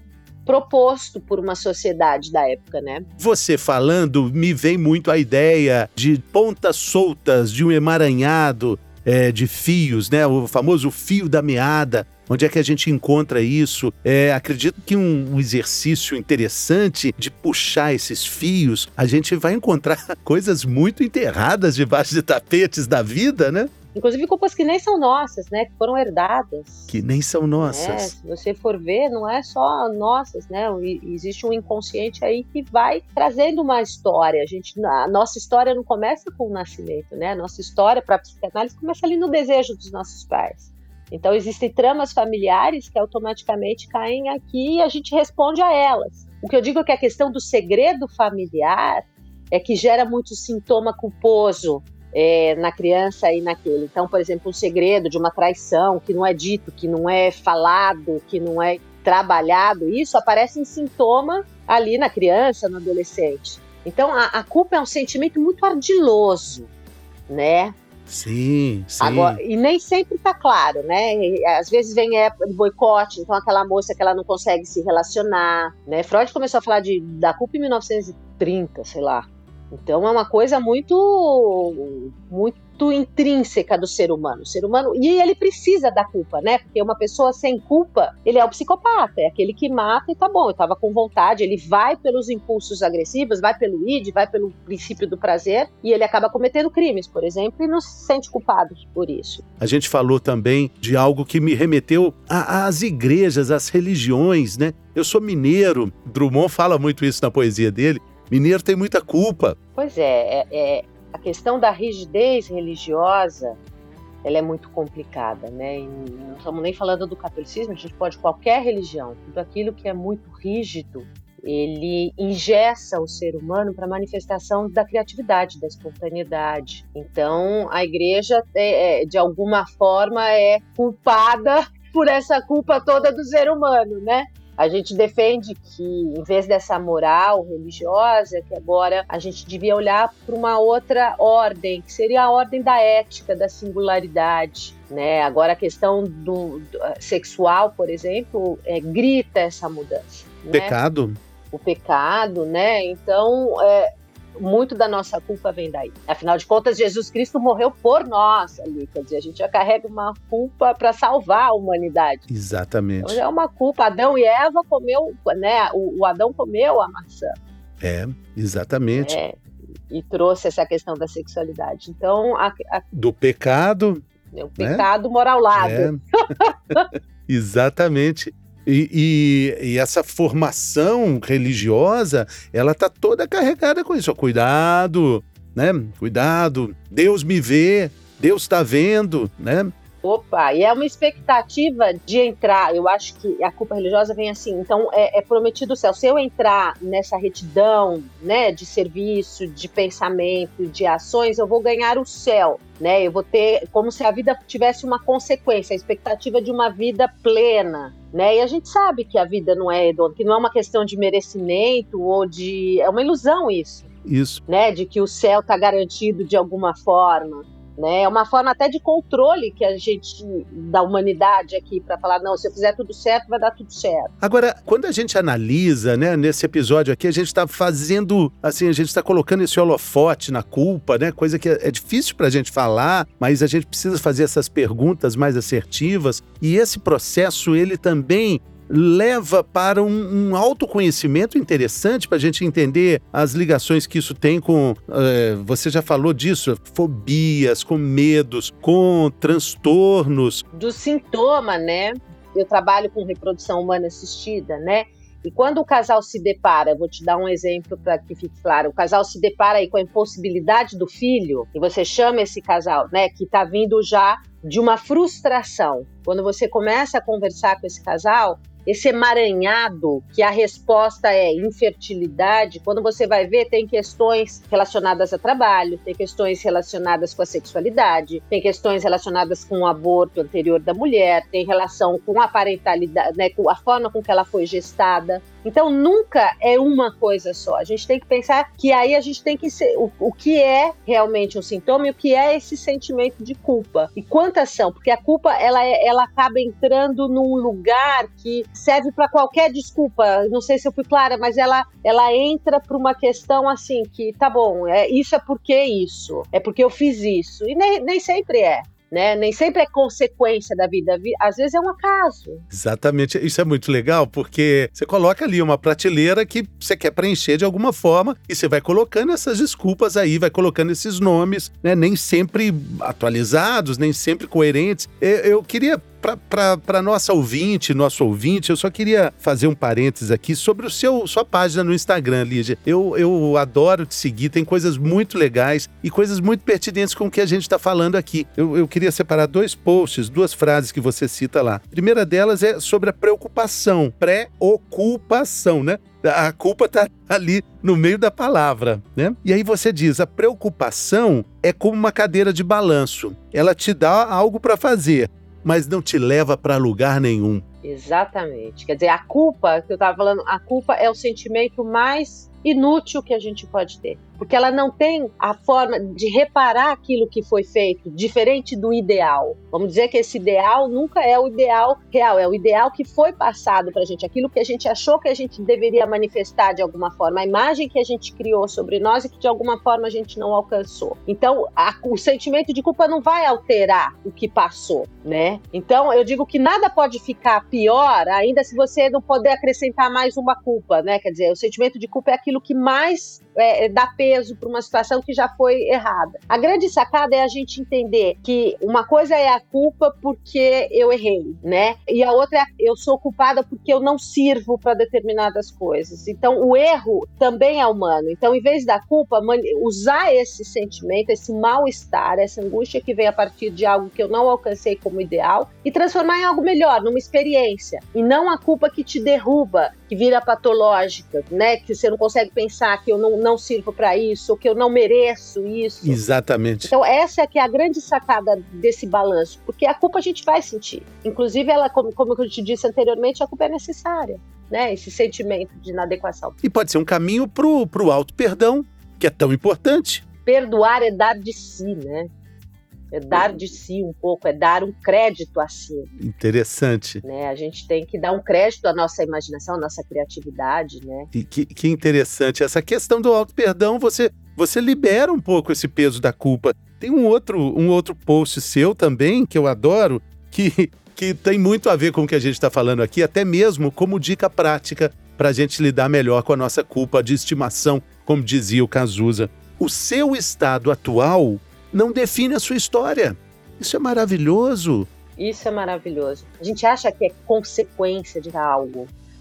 proposto por uma sociedade da época, né? Você falando, me vem muito a ideia de pontas soltas de um emaranhado é, de fios, né? O famoso fio da meada. Onde é que a gente encontra isso? É, acredito que um, um exercício interessante de puxar esses fios, a gente vai encontrar coisas muito enterradas debaixo de tapetes da vida, né? Inclusive culpas que nem são nossas, né? Que foram herdadas. Que nem são nossas. É, se você for ver, não é só nossas, né? Existe um inconsciente aí que vai trazendo uma história. A, gente, a nossa história não começa com o nascimento, né? A nossa história para a psicanálise começa ali no desejo dos nossos pais. Então existem tramas familiares que automaticamente caem aqui e a gente responde a elas. O que eu digo é que a questão do segredo familiar é que gera muito sintoma culposo, é, na criança e naquele. Então, por exemplo, um segredo de uma traição que não é dito, que não é falado, que não é trabalhado, isso aparece em sintoma ali na criança, no adolescente. Então, a, a culpa é um sentimento muito ardiloso, né? Sim, sim. Agora, e nem sempre tá claro, né? E, às vezes vem época de boicote, então aquela moça que ela não consegue se relacionar, né? Freud começou a falar de, da culpa em 1930, sei lá. Então é uma coisa muito muito intrínseca do ser humano. O ser humano e ele precisa da culpa, né? Porque uma pessoa sem culpa, ele é o psicopata, é aquele que mata e tá bom, eu tava com vontade, ele vai pelos impulsos agressivos, vai pelo id, vai pelo princípio do prazer e ele acaba cometendo crimes, por exemplo, e não se sente culpado por isso. A gente falou também de algo que me remeteu às igrejas, às religiões, né? Eu sou mineiro, Drummond fala muito isso na poesia dele. Mineiro tem muita culpa. Pois é, é, é, a questão da rigidez religiosa ela é muito complicada, né? E não estamos nem falando do catolicismo, a gente pode qualquer religião, tudo aquilo que é muito rígido, ele ingessa o ser humano para manifestação da criatividade, da espontaneidade. Então, a igreja, é, é, de alguma forma, é culpada por essa culpa toda do ser humano, né? A gente defende que, em vez dessa moral religiosa, que agora a gente devia olhar para uma outra ordem, que seria a ordem da ética, da singularidade. Né? Agora a questão do, do sexual, por exemplo, é, grita essa mudança. Né? Pecado. O pecado, né? Então, é, muito da nossa culpa vem daí. Afinal de contas, Jesus Cristo morreu por nós ali. Quer dizer, a gente já carrega uma culpa para salvar a humanidade. Exatamente. Então é uma culpa. Adão e Eva comeu, né? O, o Adão comeu a maçã. É, exatamente. É, e trouxe essa questão da sexualidade. Então, a, a... do pecado. É o pecado né? moral lado. É. exatamente. E, e, e, essa formação religiosa, ela tá toda carregada com isso. Cuidado, né? Cuidado. Deus me vê, Deus está vendo, né? Opa, e é uma expectativa de entrar. Eu acho que a culpa religiosa vem assim. Então, é, é prometido o céu. Se eu entrar nessa retidão, né, de serviço, de pensamento, de ações, eu vou ganhar o céu, né? Eu vou ter como se a vida tivesse uma consequência, a expectativa de uma vida plena, né? E a gente sabe que a vida não é redonda, que não é uma questão de merecimento ou de é uma ilusão isso. Isso. Né, de que o céu está garantido de alguma forma. Né? É uma forma até de controle que a gente, da humanidade aqui, para falar, não, se eu fizer tudo certo, vai dar tudo certo. Agora, quando a gente analisa, né, nesse episódio aqui, a gente está fazendo, assim, a gente está colocando esse holofote na culpa, né? Coisa que é, difícil para a gente falar, mas a gente precisa fazer essas perguntas mais assertivas. E esse processo, ele também leva para um, um autoconhecimento interessante para a gente entender as ligações que isso tem com. É, você já falou disso, fobias, com medos, com transtornos. Do sintoma, né? Eu trabalho com reprodução humana assistida, né? E quando o casal se depara, vou te dar um exemplo para que fique claro, o casal se depara aí com a impossibilidade do filho, e você chama esse casal, né, que está vindo já de uma frustração. Quando você começa a conversar com esse casal, esse emaranhado que a resposta é infertilidade, quando você vai ver, tem questões relacionadas a trabalho, tem questões relacionadas com a sexualidade, tem questões relacionadas com o aborto anterior da mulher, tem relação com a parentalidade, né, com a forma com que ela foi gestada. Então nunca é uma coisa só. A gente tem que pensar que aí a gente tem que ser o, o que é realmente um sintoma e o que é esse sentimento de culpa. E quantas são? Porque a culpa ela, é, ela acaba entrando num lugar que serve para qualquer desculpa. Não sei se eu fui clara, mas ela, ela entra para uma questão assim que tá bom, é, isso é porque isso, é porque eu fiz isso. E nem, nem sempre é né? Nem sempre é consequência da vida, às vezes é um acaso. Exatamente, isso é muito legal porque você coloca ali uma prateleira que você quer preencher de alguma forma e você vai colocando essas desculpas aí, vai colocando esses nomes, né? Nem sempre atualizados, nem sempre coerentes. Eu, eu queria para nossa ouvinte, nosso ouvinte, eu só queria fazer um parênteses aqui sobre o seu sua página no Instagram, Lígia. Eu, eu adoro te seguir, tem coisas muito legais e coisas muito pertinentes com o que a gente está falando aqui. Eu, eu queria separar dois posts, duas frases que você cita lá. A primeira delas é sobre a preocupação, pré-ocupação, né? A culpa está ali no meio da palavra, né? E aí você diz: a preocupação é como uma cadeira de balanço. Ela te dá algo para fazer, mas não te leva para lugar nenhum. Exatamente. Quer dizer, a culpa, que eu estava falando, a culpa é o sentimento mais inútil que a gente pode ter porque ela não tem a forma de reparar aquilo que foi feito, diferente do ideal. Vamos dizer que esse ideal nunca é o ideal real, é o ideal que foi passado para a gente, aquilo que a gente achou que a gente deveria manifestar de alguma forma, a imagem que a gente criou sobre nós e que de alguma forma a gente não alcançou. Então, a, o sentimento de culpa não vai alterar o que passou, né? Então, eu digo que nada pode ficar pior, ainda se você não puder acrescentar mais uma culpa, né? Quer dizer, o sentimento de culpa é aquilo que mais é, dá peso peso para uma situação que já foi errada. A grande sacada é a gente entender que uma coisa é a culpa porque eu errei, né? E a outra é eu sou culpada porque eu não sirvo para determinadas coisas. Então, o erro também é humano. Então, em vez da culpa, usar esse sentimento, esse mal-estar, essa angústia que vem a partir de algo que eu não alcancei como ideal e transformar em algo melhor, numa experiência. E não a culpa que te derruba, que vira patológica, né? Que você não consegue pensar que eu não, não sirvo para isso, ou que eu não mereço isso. Exatamente. Então essa é que é a grande sacada desse balanço, porque a culpa a gente vai sentir. Inclusive ela, como, como eu te disse anteriormente, a culpa é necessária, né? Esse sentimento de inadequação. E pode ser um caminho pro, pro auto perdão, que é tão importante. Perdoar é dar de si, né? É dar de si um pouco, é dar um crédito a si. Interessante. Né? A gente tem que dar um crédito à nossa imaginação, à nossa criatividade, né? E que, que interessante. Essa questão do auto-perdão, você, você libera um pouco esse peso da culpa. Tem um outro, um outro post seu também, que eu adoro, que, que tem muito a ver com o que a gente está falando aqui, até mesmo como dica prática para a gente lidar melhor com a nossa culpa de estimação, como dizia o Cazuza. O seu estado atual não define a sua história. Isso é maravilhoso. Isso é maravilhoso. A gente acha que é consequência de algo,